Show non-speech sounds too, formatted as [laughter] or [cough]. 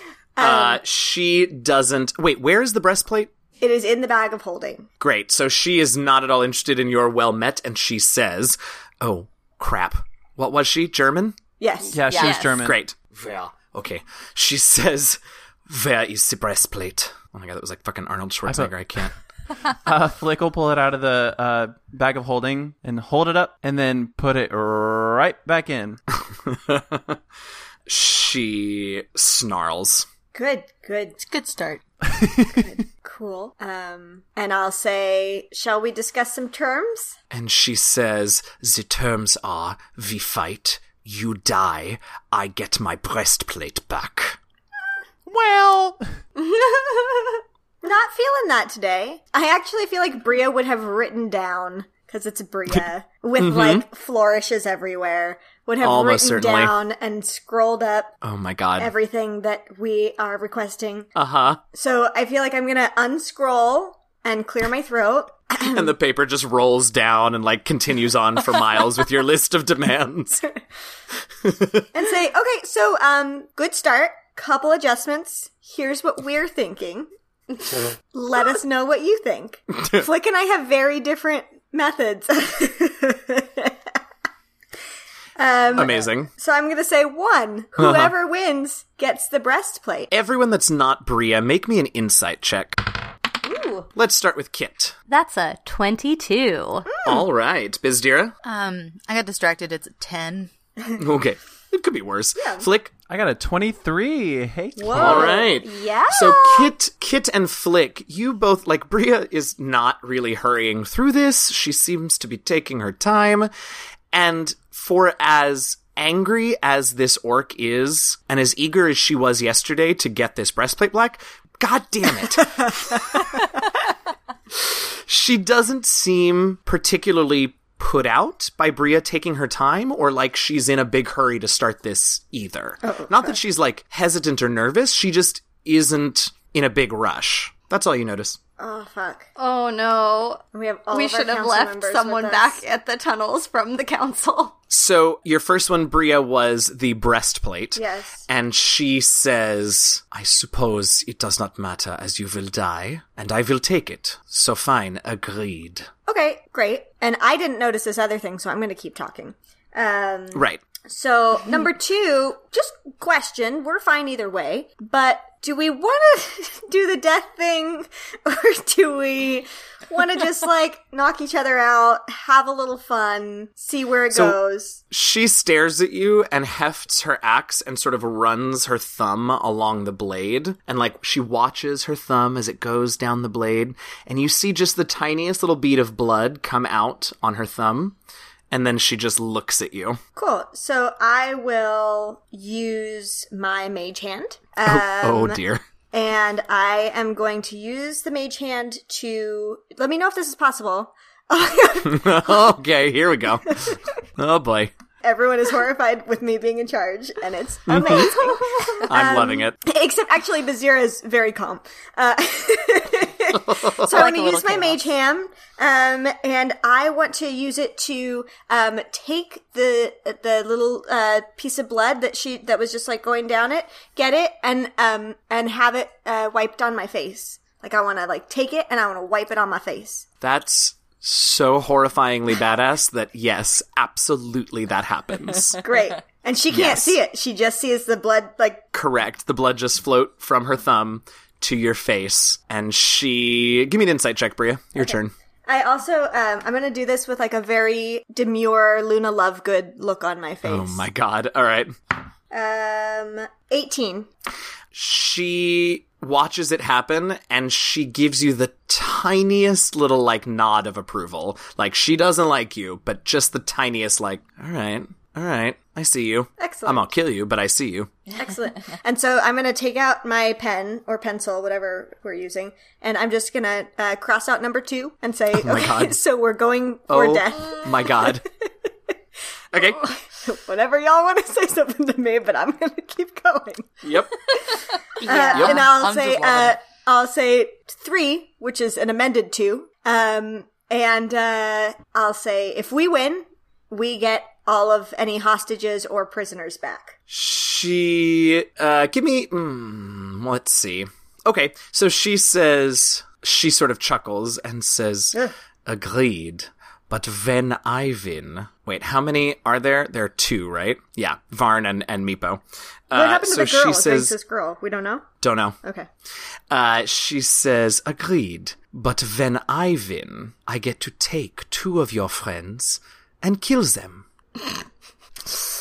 uh, she doesn't. Wait. Where is the breastplate? it is in the bag of holding. Great. So she is not at all interested in your well met, and she says, "Oh crap. What was she? German? Yes. yeah, she was Yes. German. Great. Wer? Okay. She [laughs] says, "Where is the breastplate?" Oh my god, that was like fucking Arnold Schwarzenegger. I can't. Uh, Flick will pull it out of the uh, bag of holding and hold it up, and then put it right back in. [laughs] She snarls. Good, good, Good start. cool. Um, and I'll say, shall we discuss some [laughs] terms? And she says, The terms are we fight, you die, I get my breastplate back. Well, Not feeling that today. I actually feel like Bria would have written down, because it's [laughs] Bria, with like flourishes everywhere, would have Mm-hmm. Almost written certainly. down and scrolled up Oh my god. everything that we are requesting. uh huh. So I feel like I'm gonna unscroll and clear my throat. And the paper just rolls down and like continues on for miles with your list of demands. and say, okay, so um, good start. Couple adjustments. Here's what we're thinking. Let us know what you think. Flick and I have very different methods. [laughs] Amazing. so I'm going to say one. Whoever wins gets the breastplate. Everyone that's not Bria, make me an insight check. Ooh. Let's start with Kit. That's a 22. All right, Bizdira. Um, I got distracted. It's a 10. Okay. It could be worse. Flick. I got a twenty-three. Hey, All right. Yeah. So Kit, Kit and Flick, you both like Bria is not really hurrying through this. She seems to be taking her time, and for as angry as this orc is, and as eager as she was yesterday to get this breastplate black, god damn it. she doesn't seem particularly put out by Bria taking her time or like she's in a big hurry to start this either. Not that she's like hesitant or nervous, she just isn't in a big rush. That's all you notice. oh fuck. Oh no. We have all we of our should have council left members someone with back us. at the tunnels from the council. [laughs] So, your first one, Bria, was the breastplate. Yes. And she says, I suppose it does not matter as you will die, and I will take it. So fine, agreed. Okay, great. And I didn't notice this other thing, so I'm going to keep talking. Um, Right. So number two, just question. We're fine either way, but do we want to [laughs] do the death thing, [laughs] or do we want to just like knock each other out, have a little fun, see where it So- goes? She stares at you and hefts her axe and sort of runs her thumb along the blade. And like she watches her thumb as it goes down the blade. And you see just the tiniest little bead of blood come out on her thumb. And then she just looks at you. Cool. So I will use my mage hand. oh, Um, dear. [laughs] and I am going to use the mage hand to let me know if this is possible. okay, here we go. oh boy. Everyone is [laughs] horrified with me being in charge, and it's amazing. [laughs] I'm loving it. Except actually, Bazira is very calm. Uh, [laughs] so I'm going to use my mage hand, um, and I want to use it to um, take the the little uh, piece of blood that she that was just like going down it, get it, and um, and have it uh, wiped on my face. Like I want to like take it and I want to wipe it on my face. That's so horrifyingly badass that yes, absolutely that happens. Great. [laughs] And she can't Yes. see it. She just sees the blood like Correct. The blood just float from her thumb to your face, and she. Give me an insight check, Bria. Your turn. I also um, I'm gonna do this with like a very demure Luna Lovegood look on my face. Oh my god. All right. Um, eighteen. she watches it happen and she gives you the tiniest little like nod of approval. Like she doesn't like you, but just the tiniest like, all right, all right, I see you. Excellent. I'm gonna kill you, but I see you. [laughs] Excellent. and so I'm gonna take out my pen or pencil, whatever we're using, and I'm just gonna uh, cross out number two and say, "Okay, Oh God. [laughs] so we're going for Oh. death." Oh. My God. [laughs] Okay. Whenever y'all want to say something to me, but I'm gonna keep going. Yep. Uh, Yep. And I'll I'm say, just loving uh, it. I'll say three, which is an amended two. Um, and uh, I'll say if we win, we get all of any hostages or prisoners back. She uh give me mm, let's see. Okay, so she says she sort of chuckles and says agreed. But when I win wait, how many are there? There are two, right? Yeah, Varn and, and Meepo. Uh, What happened so to the girl? she Who raised says this girl. We don't know. Don't know. Okay. Uh she says agreed. But when I win, I get to take two of your friends and kill them.